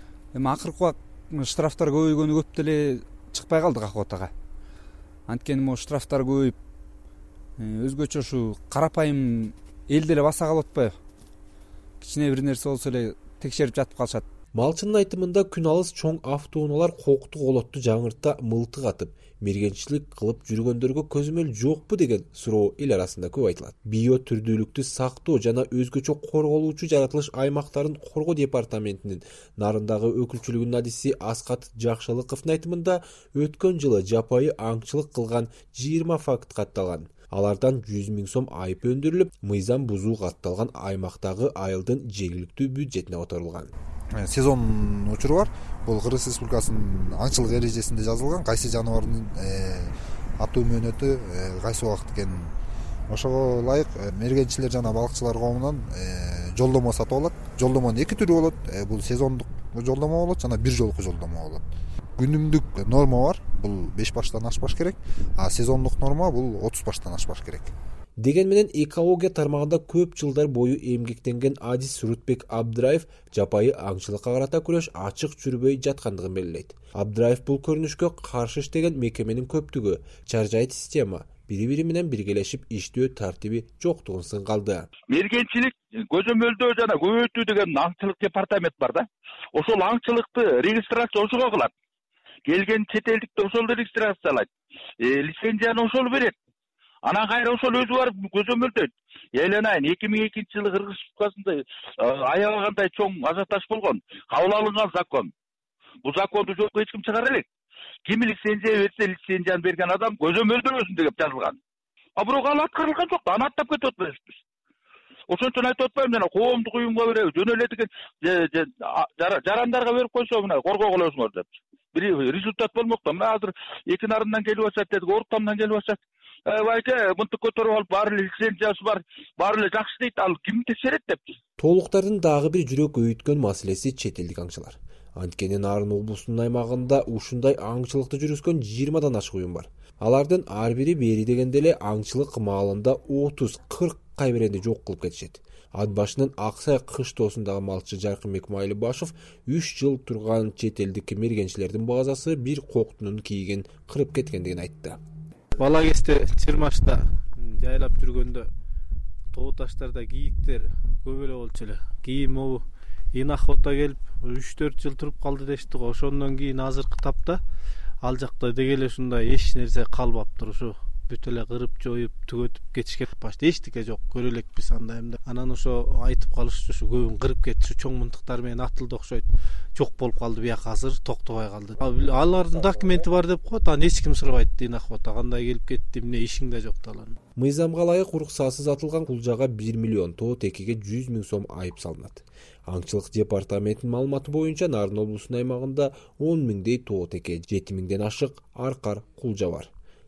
эми акыркы убакыт штрафтар көбөйгөнү көп деле чыкпай калдык охотага анткени могу штрафтар көбөйүп э, өзгөчө ушул карапайым эл деле баса калып атпайбы. Кичине бир нерсе болсо эле текшерип жатып калышат малчынын айтымында күн алыс чоң автоунаалар кооктук олотту жаңырта мылтык атып мергенчилик кылып жүргөндөргө көзөмөл жокпу деген суроо эл арасында көп айтылат. Био түрдүүлүктү сактоо жана өзгөчө корголуучу жаратылыш аймактарын коргоо департаментинин нарындагы өкүлчүлүгүнүн адиси аскат жакшылыковдун айтымында өткөн жылы жапайы аңчылык кылган жыйырма факт катталган. Алардан жүз миң сом айып өндүрүлүп мыйзам бузуу катталган аймактагы айылдын жергиликтүү бюджетине которулган сезон учуру бар. Бул кыргыз республикасынын аңчылык эрежесинде жазылган. Кайсы жаныбардын э, атуу мөөнөтү э, кайсы убакыт экенин ошого ылайык. Мергенчилер жана балыкчылар коомунан жолдомо сатып алат. Жолдомонун эки түрү болот. Бул сезондук жолдомо болот жана бир жолку жолдомо болот. Күнүмдүк норма бар. Бул беш баштан ашпаш керек. А сезондук норма бул отуз баштан ашпаш керек деген менен экология тармагында көп жылдар бою эмгектенген адис сурутбек абдыраев жапайы аңчылыкка карата күрөш ачык жүрбөй жаткандыгын белгилейт. Абдыраев бул көрүнүшкө каршы иштеген мекеменин көптүгү чаржайыт система бири бири менен биргелешип иштөө тартиби жоктугун сынга алды. Мергенчилик көзөмөлдөө жана көбөйтүү деген аңчылык департамент бар да. Ошол аңчылыкты регистрация ошого кылат. Келген чет элдикти ошол регистрациялайт. Э, лицензияны ошол берет анан кайра ошол өзү барып көзөмөлдөйт эйланайын эки миң экинчи жылы кыргыз республикасында э, аябагандай чоң ажиотаж болгон кабыл алынган закон. Бул законду жокко эч ким чыгара элек. Ким лицензия берсе лицензияны берген адам көзөмөлдөөсүн деп жазылган. А бирок ал аткарылган жок да аны аттап кетип атпайбызбы ошон үчүн айтып атпаймынбы жана коомдук уюмга беребиз жөн эле тиги жарандарга берип койсо мына коргогула өзүңөр депчи. Результат болмок да мына азыр эки нарындан келип атышат дедик оруктамдан келип атышат. Э, байке мынтип көтөрүп алып баары эле лицензиясы бар баары эле жакшы дейт ал ким текшерет депчи тоолуктардын дагы бир жүрөк өйүткөн маселеси чет элдик аңчылар. Анткени нарын облусунун аймагында ушундай аңчылыкты жүргүзгөн жыйырмадан ашык уюм бар. Алардын ар бири бери дегенде эле аңчылык маалында отуз кырк кайберенди жок кылып кетишет. Ат башынын ак сай кыштоосундагы малчы жаркынбек майлыбашов үч жыл турган чет элдик мергенчилердин базасы бир коктунун кийигин кырып кеткендигин айтты бала кезде чырмашта жайлап жүргөндө тоо таштарда кийиктер көп эле болчу эле. Кийин могу ин охота келип үч төрт жыл туруп калды дешти го. Ошондон кийин азыркы тапта ал жакта деги эле ушундай эч нерсе калбаптыр ушу бүт эле кырып жоюп түгөтүп кетишкен почти эчтеке жок көрө элекпиз андай мындай анан ошо айтып калышчу ушу көбүн кырып кетти ушу чоң мынтыктар менен атылды окшойт. Жок болуп калды бияка азыр токтобой калды. Алардын документи бар деп коет аны эч ким сурабайт ин охота кандай келип кетти эмне ишиң да жок да алардын. Мыйзамга ылайык уруксатсыз атылган кулжага бир миллион тоо текеге жүз миң сом айып салынат. Аңчылык департаментинин маалыматы боюнча нарын облусунун аймагында он миңдей тоо теке жети миңден ашык аркар кулжа бар